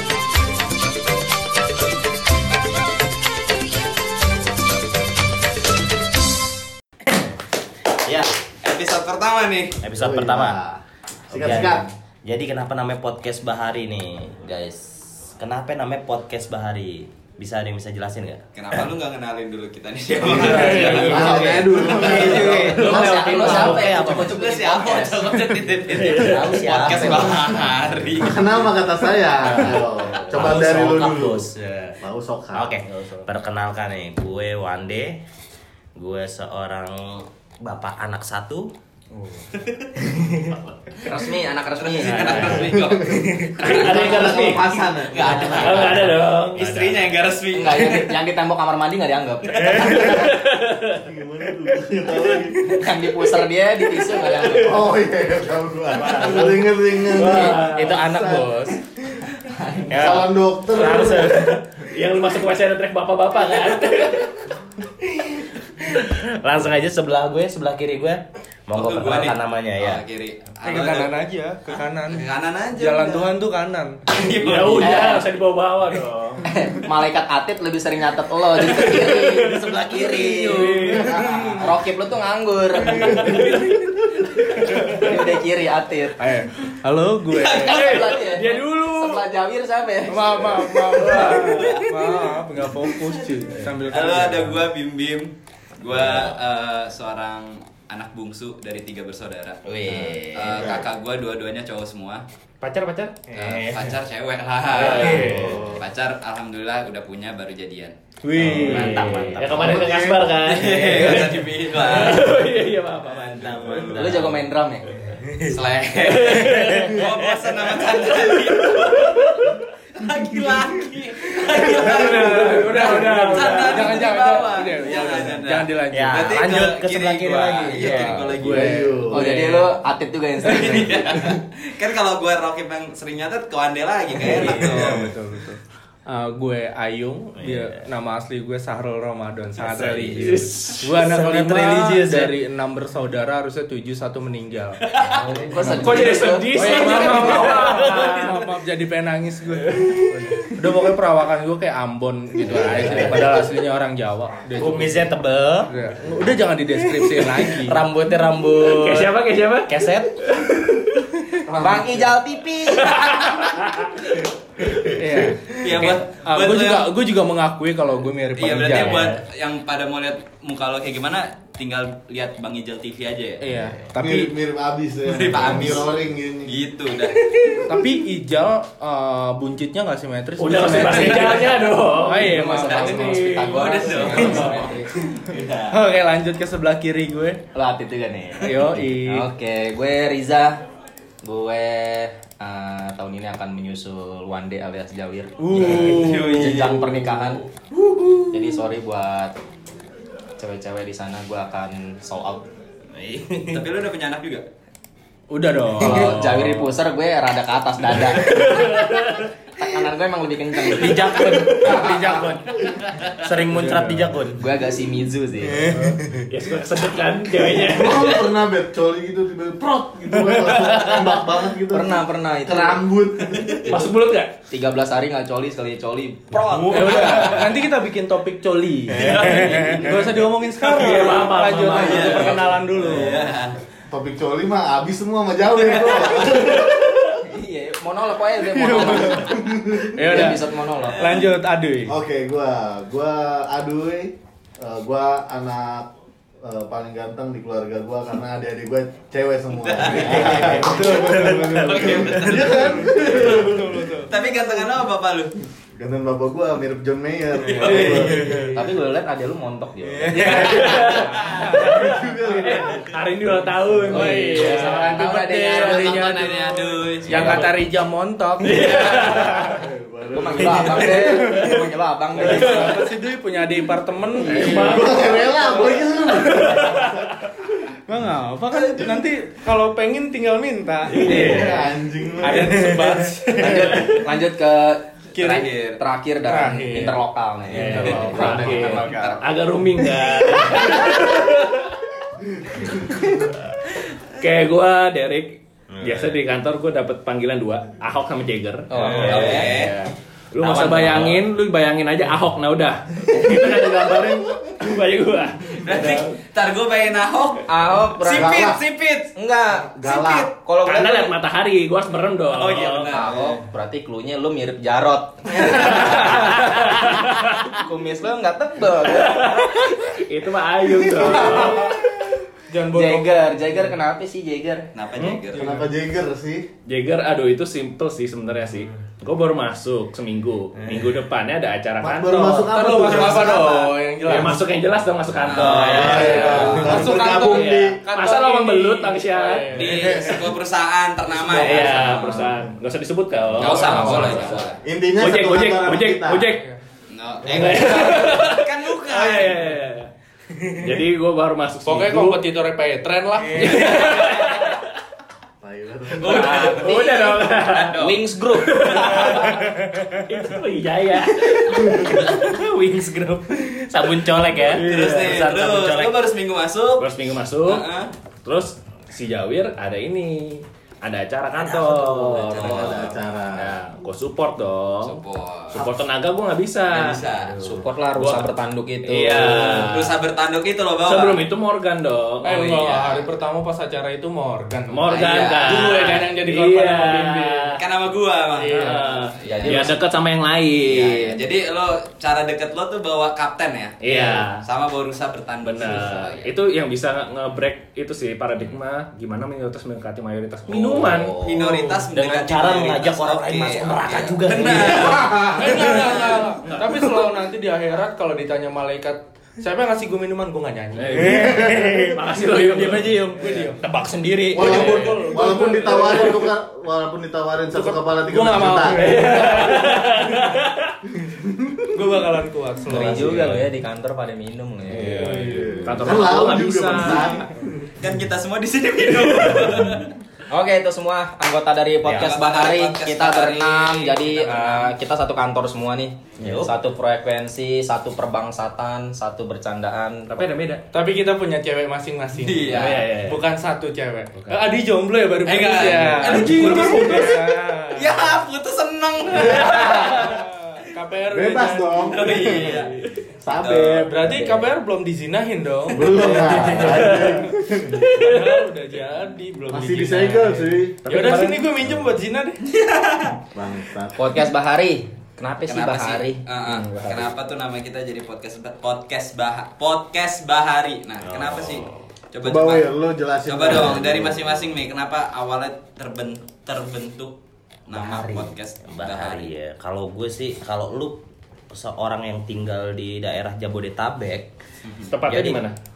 Ya, episode pertama nih. Episode Wih, pertama. wah. Oh, iya. Sikat-sikat. Oke. Jadi kenapa namanya podcast Bahari nih, guys? Kenapa namanya podcast Bahari? Bisa ada yang bisa jelasin nggak? Kenapa lu nggak kenalin dulu kita nih siapa? Iya, iya, iya. Oke. Oke, dulu. Lu lewatin Lu apa? siapa ya? Iya, Cukup-cukup Lu siapa? Coba titit titit. Tahu siapa? Podcast Bahari. Kenapa kata saya? Ayo, coba Tahu dari lu sokap, dulu. Bos. Ya. Bau sokap. Oke, perkenalkan nih, gue Wande. Gue seorang bapak anak satu. Oh. Resmi, anak resmi. Anak resmi kok. Iya, Ada yang nggak resmi? Pasan. Enggak ada. Oh, nggak ada dong. Istrinya yang gak resmi. Enggak, yang, di- yang di tembok kamar mandi nggak dianggap. Gimana dulu? Nggak tahu lagi. Yang di pusar dia di tisu nggak dianggap. Oh iya, iya, tahu gua. Dengar dengar. Wah, itu anak bos. Ya. Calon dokter. Langsung. yang lu masuk ke WC ada track bapak-bapak kan Langsung aja sebelah gue, sebelah kiri gue. Monggo Waktu gua nih. perkenalkan namanya ya. Oh, Kiri. Eh, ke kanan ya. aja, ke kanan. Ke kanan aja. Jalan udah. Iya, Tuhan tuh kanan. ya udah nggak usah dibawa-bawa dong Eh, Malaikat atlet lebih sering nyatet lo jadi ke kiri, di sebelah kiri. Rokib lu tuh nganggur. Dia udah kiri atlet. Eh, halo gue. Sebelah dia. dia dulu Sebelah Jawir siapa ya? Maaf, maaf, maaf, maaf, maaf, nggak fokus cuy. Sambil Halo, kerja. ada gua Bim Bim. Gua eh, seorang anak bungsu dari tiga bersaudara. Wih. Eh, kakak gua dua-duanya cowok semua. pacar-pacar Eh, pacar cewek lah. Pacar alhamdulillah udah punya baru jadian. Wih, Oh, Mantap, mantap. ya kemarin ke Kasbar kan Gak usah dibilang. oh iya iya apa Mantap, mantap. Lu jago main drum ya? Seleh. Gua bosan sama tanda. Laki-laki. Laki-laki. udah, udah, udah. Jangan, Jangan, jangan, jangan, jangan, jangan. Udah, udah, Jangan, udah. jangan. jangan dilanjut. Ya, Berarti lanjut Nah, ke ke kiri sebelah kiri gua. lagi. Iya, Ya. kiri gua lagi. Gue. Oh jadi lu atlet juga yang sering. kan kalau gue Rocky yang sering nyatet ke Wande lagi kayak gitu. Iya, betul, betul. Eh, gue Ayung, dia nama asli gue Sahrul Ramadan, sangat religius. Gue anak Sangat kelima religius, ya. dari enam bersaudara, harusnya tujuh satu meninggal. Kok sedih gitu. kok lu? jadi sedih Oh sih iya, maaf, maaf, maaf, maaf, maaf, maaf, maaf, jadi pengen nangis gue. Udah pokoknya perawakan gue kayak Ambon gitu aja sih, padahal aslinya orang Jawa. Udah, Kumisnya tebel, udah, udah jangan dideskripsiin lagi. rambutnya rambut. kayak siapa kayak siapa Keset. Bang Ijal TV. Iya. Iya, buat- Ah, buat gue lo juga yang- gue juga mengakui kalau gue mirip Iya ya. Bang berarti Ijal. buat yang pada mau lihat muka lo kayak gimana tinggal lihat Bang Ijal TV aja ya. Iya. Mirip, Tapi mirip abis ya. Mirip abis. Mirroring gini. Gitu udah. tapi Ijal eh, buncitnya nggak simetris. udah Gue kasih bahasa simetris. jalannya dong Oh iya, maaf. Masa maaf. tahu ini. Mas Pitagoras. Udah dong. Udah. Oke, lanjut ke sebelah kiri gue. Lo atlet juga nih. Yoi. Oke, gue Riza. Gue eh, tahun ini akan menyusul Wande alias Jawir. Uh. Jenjang pernikahan. Jadi sorry buat cewek-cewek di sana gue akan sold out. Iya. Tapi lo udah punya anak juga. Udah dong. Jawir di pusar gue rada ke atas dada. Tekanan gue emang lebih kenceng. Di jakun, di jakun. Sering muncrat di jakun. Gue agak si Mizu sih. ya suka kesedot kan ceweknya Oh, lu pernah beb coli gitu tiba-tiba prot gitu langsung tembak banget gitu. Pernah, pernah itu. Ke rambut. masuk mulut nggak 13 hari nggak coli sekali coli. Pro. Ya udah, nanti kita bikin topik coli. Gak usah diomongin sekarang. Iya, maaf, maaf, lanjut maaf. lanjut Iya. perkenalan dulu. Topik coli mah abis semua sama Jawa ya, bro. Iya, monolog aja deh monolog. Ya udah. Episode monolog. Lanjut aduy. Oke, gua gua aduy. Eh, gua anak eh, paling ganteng di keluarga gua karena adik-adik gua cewek semua. Oke, betul. Tapi gantengan apa bapak lu? Ganteng bapak gua mirip John Mayer. iya, Iya. Tapi gue liat ada lu montok dia. Eh, hari ini ulang tahun Oh iya, sama kan tahu adanya. Adanya, Nonton aduy. Iya. ini, aduh. Yang kata Rija montok. Gue manggil lo abang deh. Gue manggil lo abang deh. Apa sih Duy punya adik apartemen? Gua gak rela, gua gitu. Bang, apa kan nanti kalau pengen tinggal minta. Anjing lu. Ada sebat. Iya. Lanjut, lanjut ke Kiri. terakhir. Terakhir dan Terakhir. interlokal nih. Iya. Terakhir. Terakhir. Agak rooming kan. Kayak gue Derek biasa di kantor gue dapet panggilan dua Ahok sama Jagger. Oh, oke. iya, Lu nggak usah bayangin, lu bayangin aja Ahok, nah udah. Kita ada gambarin bayang gua. Berarti ntar gue pengen Ahok. Ahok berangkat. Sipit, galak. sipit. Enggak, Galak. sipit. Kalau gue Karena lihat matahari, gua harus merem dong. Oh iya benar. Ahok berarti clue-nya lu mirip Jarot. Kumis lu nggak tebel. Itu mah Ayung dong. Jangan bodoh. Jagger, Jagger kenapa sih Jagger? Hmm? Kenapa Jagger? Kenapa Jagger sih? Jagger, aduh itu simple sih sebenarnya sih. Gua baru masuk seminggu. Minggu depannya ada acara Ma- kantor. Baru masuk Ntar apa lu tuh? masuk apa dong? Yang jelas. Ya masuk yang jelas dong masuk kantor. Oh, Ya, iya, ya. iya. Baru Masuk kantor. bergabung di Kantor Masa lo ini. membelut Bang Syah? Di sebuah perusahaan ternama ya. Iya, perusahaan. Gak usah disebut kalau. Gak usah, gak boleh, gak boleh. Intinya Gojek, satu Gojek, kantor sama Gojek, kita. Gojek. No, eh, kan bukan. Oh, iya, iya, iya. Jadi gue baru masuk Pokoknya seminggu. kompetitornya Petren lah. Tai banget. Iya. Udah dong. Wings Group. Itu Wijaya. Wings Group. Sabun colek ya. Iya. Terus nih, Perusahaan sabun terus colek. lo baru seminggu masuk. Terus minggu masuk. Heeh. Terus si Jawir ada ini. Ada acara kantor. Ada apa tuh? Ada acara. Nah, gue support Oh, dong. Support. Support tenaga gue nggak bisa. Nggak bisa. Support lah rusa Gua- bertanduk itu. Iya. Perusahaan bertanduk itu lo bawa. Sebelum itu Morgan dong. Eh Oh, enggak, iya. hari pertama pas acara itu Morgan. Morgan Iya. kan. Dulu ya kan yang jadi korban Iya. sama Bimbing. kan sama gua, Bang. Iya. Iya, Dia dekat sama yang Iya, iya. lain. Jadi lo cara deket lo tuh bawa kapten ya. Iya. Sama bawa rusa bertanduk. Benar. ya. Iya. Itu yang bisa nge-break itu sih paradigma gimana minoritas mendekati Oh. mayoritas. Oh. Minuman. Oh, minoritas Dengan mendekati cara mayoritas. mengajak orang lain Oke, masuk oke. neraka Iya. juga. Iya. Benar. Eh, enggak, enggak, enggak, enggak. Tapi selalu nanti di akhirat kalau ditanya malaikat, siapa yang ngasih gue minuman? Gue nggak Eh, nyanyi. iya. Eh. Makasih lo Yung. Yung. Tebak sendiri. Walaupun Iya, iya. walaupun ditawarin tukar walaupun ditawarin satu kepala tiga Gua nggak mau. juta. gue bakalan kuat selalu. Ngeri juga lo ya di kantor pada minum lo Iya. Iya, ya. Kantor Kan aku lalu nggak juga bisa. pesan. Kan kita semua di sini minum. Oke itu semua anggota Iya, dari podcast Ya, anggota dari Bahari podcast kita Bahari. berenam jadi Kita berenam. eh, kita satu kantor semua nih Yup. satu frekuensi satu perbangsatan satu bercandaan Tapi ada beda. Tapi kita punya cewek masing-masing. Ya. Iya. Oh, iya, iya. Bukan satu cewek. Eh, Adi jomblo ya baru Eh, enggak. Adi jomblo ya, putus seneng. KPR udah Bebas jadi. dong. Iya. Sabep. Berarti KPR belum dizinahin dong. Belum lah. anjing. Padahal udah jadi, belum Masih dizinahin. disegel sih. Ya udah sini gue minjem buat zina deh. Bangsat. podcast Bahari kenapa, sih Bahari Eh, eh, Hmm, Kenapa tuh nama kita jadi podcast Ba- podcast bah podcast Bahari? Nah, Oh. kenapa sih? Coba Coba Wil, ya, lu jelasin. Coba dong dari masing-masing nih kenapa awalnya terben- terbentuk nama podcast Bahari Bahari. ya. Kalau gue sih, kalau lu seorang yang tinggal di daerah Jabodetabek, Tepatnya Jadi- di mana?